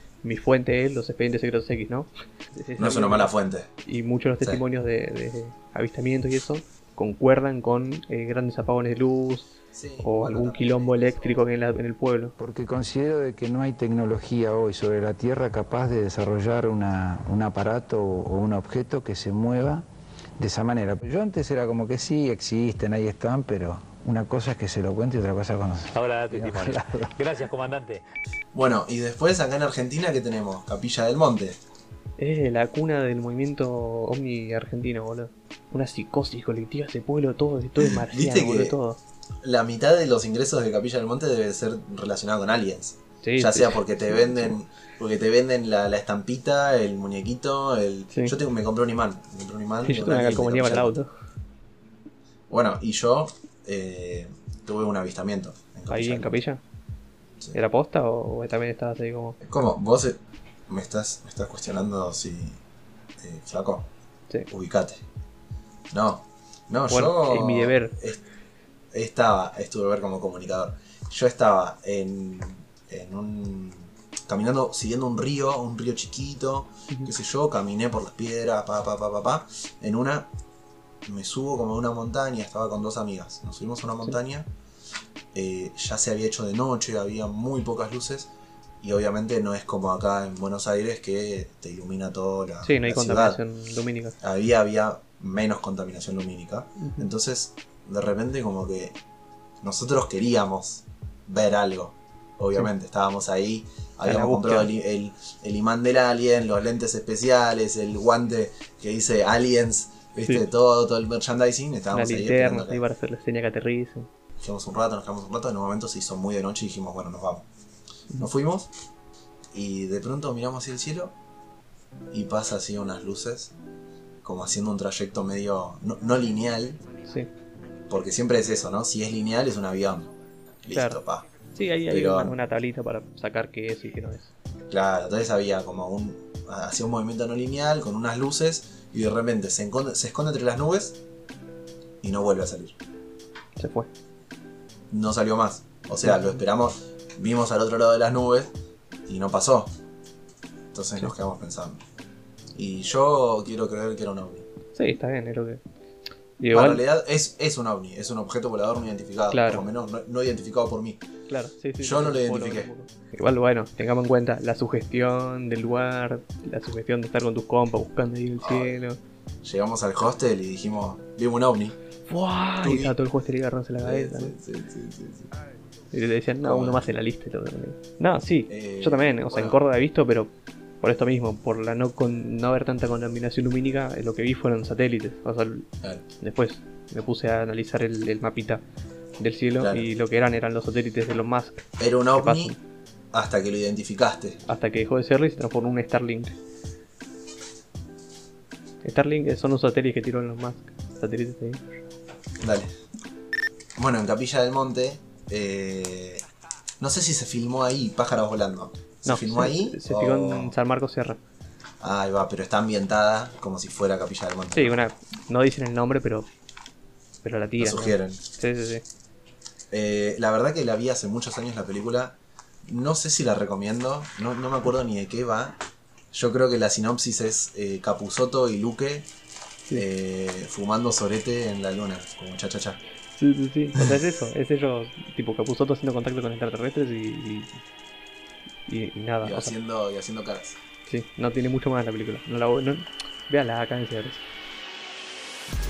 Mi fuente es los expedientes secretos X, ¿no? No es una mala fuente. Y muchos de los Sí. testimonios de, de avistamientos y eso concuerdan con eh, grandes apagones de luz o algún quilombo eléctrico que en, la- en el pueblo. Porque considero de que no hay tecnología hoy sobre la Tierra capaz de desarrollar una- un aparato o, o un objeto que se mueva de esa manera. Yo antes era como que sí, existen, ahí están, pero una cosa es que se lo cuente y otra cosa cuando... Ahora da testimonio. Gracias, comandante. Bueno, y después acá en Argentina, ¿qué tenemos? Capilla del Monte. Es la cuna del movimiento omni argentino, boludo. Una psicosis colectiva, ese pueblo, todo, todo es marciano, Viste que- boludo, todo. La mitad de los ingresos de Capilla del Monte debe ser relacionado con aliens. Sí, ya sí. sea porque te venden porque te venden la, la estampita, el muñequito, el Sí. Yo tengo, me compré un imán, me compré un imán. Sí, yo de tengo una alien de calcomanía para el Capilla del auto. Monte. Bueno, y yo eh, tuve un avistamiento en Capilla Ahí del en Monte. capilla. Sí. ¿Era posta o, o también estabas ahí como.? ¿Cómo? ¿Vos eh, me estás, me estás cuestionando si. eh, flaco? Sí. Ubicate. No. No, Bueno, yo. es mi deber. es- estaba, estuve a ver como comunicador. Yo estaba en, en un. caminando, siguiendo un río, un río chiquito, qué sé yo, caminé por las piedras, pa, pa, pa, pa, pa. En una. me subo como a una montaña, estaba con dos amigas. Nos subimos a una montaña. eh, ya se había hecho de noche, había muy pocas luces. Y obviamente no es como acá en Buenos Aires que te ilumina todo la. Sí, no hay la ciudad contaminación lumínica. había, había menos contaminación lumínica. Entonces, de repente, como que nosotros queríamos ver algo. Obviamente, estábamos ahí, habíamos búsqueda. comprado el, el- el imán del alien, los lentes especiales, el guante que dice aliens, viste, Sí. todo, todo el merchandising. La Estábamos ahí linterna, esperando ahí que- para hacerle seña que aterricen. Quedamos un rato, nos quedamos un rato, en un momento se hizo muy de noche y dijimos, bueno, nos vamos. Nos fuimos y de pronto miramos hacia el cielo y pasa así unas luces, como haciendo un trayecto medio no, no lineal, Sí, porque siempre es eso, ¿no? Si es lineal es un avión. Listo, Claro. pa. sí ahí hay Pero- una, una tablita para sacar qué es y qué no es. Claro, entonces había como un. Hacía un movimiento no lineal con unas luces y de repente se esconde, se esconde entre las nubes y no vuelve a salir. Se fue. no salió más. O sea, lo esperamos, vimos al otro lado de las nubes y no pasó. Entonces nos quedamos pensando. Y yo quiero creer que era un ovni. Sí, está bien, es lo que. Bueno, en Igual, realidad es, es un ovni, es un objeto volador no identificado, Claro. por lo menos no, no identificado por mí. claro, sí, sí, yo sí, no lo sí, puedo identifiqué. lograr un poco. Igual, bueno, tengamos en cuenta la sugestión del lugar, la sugestión de estar con tus compas buscando ahí el Ay. cielo. Llegamos al hostel y dijimos, vimos un ovni. ¡Buah! Tú Y y- estaba todo el juego exterior agarrándose la cabeza. Sí, ¿no? sí, sí, sí, sí. Y te decían, no, ¿Cómo? uno más en la lista y todo. No, sí, Eh, yo también, o sea, en bueno. Córdoba he visto, pero por esto mismo, por la no con, no haber tanta contaminación lumínica, eh, lo que vi fueron satélites. O sea, Claro. después me puse a analizar el, el mapita del cielo Claro. y lo que eran eran los satélites de los Musk, Era un ovni pasa? hasta que lo identificaste. hasta que dejó de serlo y se transformó en un Starlink. Starlink eh, son los satélites que tiró Elon Musk. Satélites ahí. Dale. Bueno, en Capilla del Monte, eh, no sé si se filmó ahí, pájaros volando. ¿Se filmó ahí? Se, se o- filmó en San Marcos Sierra. Ahí va, pero está ambientada como si fuera Capilla del Monte. Sí, una, no dicen el nombre, pero pero la Lo tiran. ¿no? sugieren. Sí, sí, sí. Eh, la verdad que la vi hace muchos años la película. No sé si la recomiendo. No, no me acuerdo ni de qué va. Yo creo que la sinopsis es eh, Capusotto y Luque eh, fumando sorete en la luna. Como cha cha cha. Sí, sí, sí. O sea, es eso. Es ellos, tipo, Capuzoto haciendo contacto con extraterrestres y. y, y- y nada. Y o sea, haciendo, y haciendo caras. sí, no tiene mucho más la película. No la voy- no, véala acá en serio.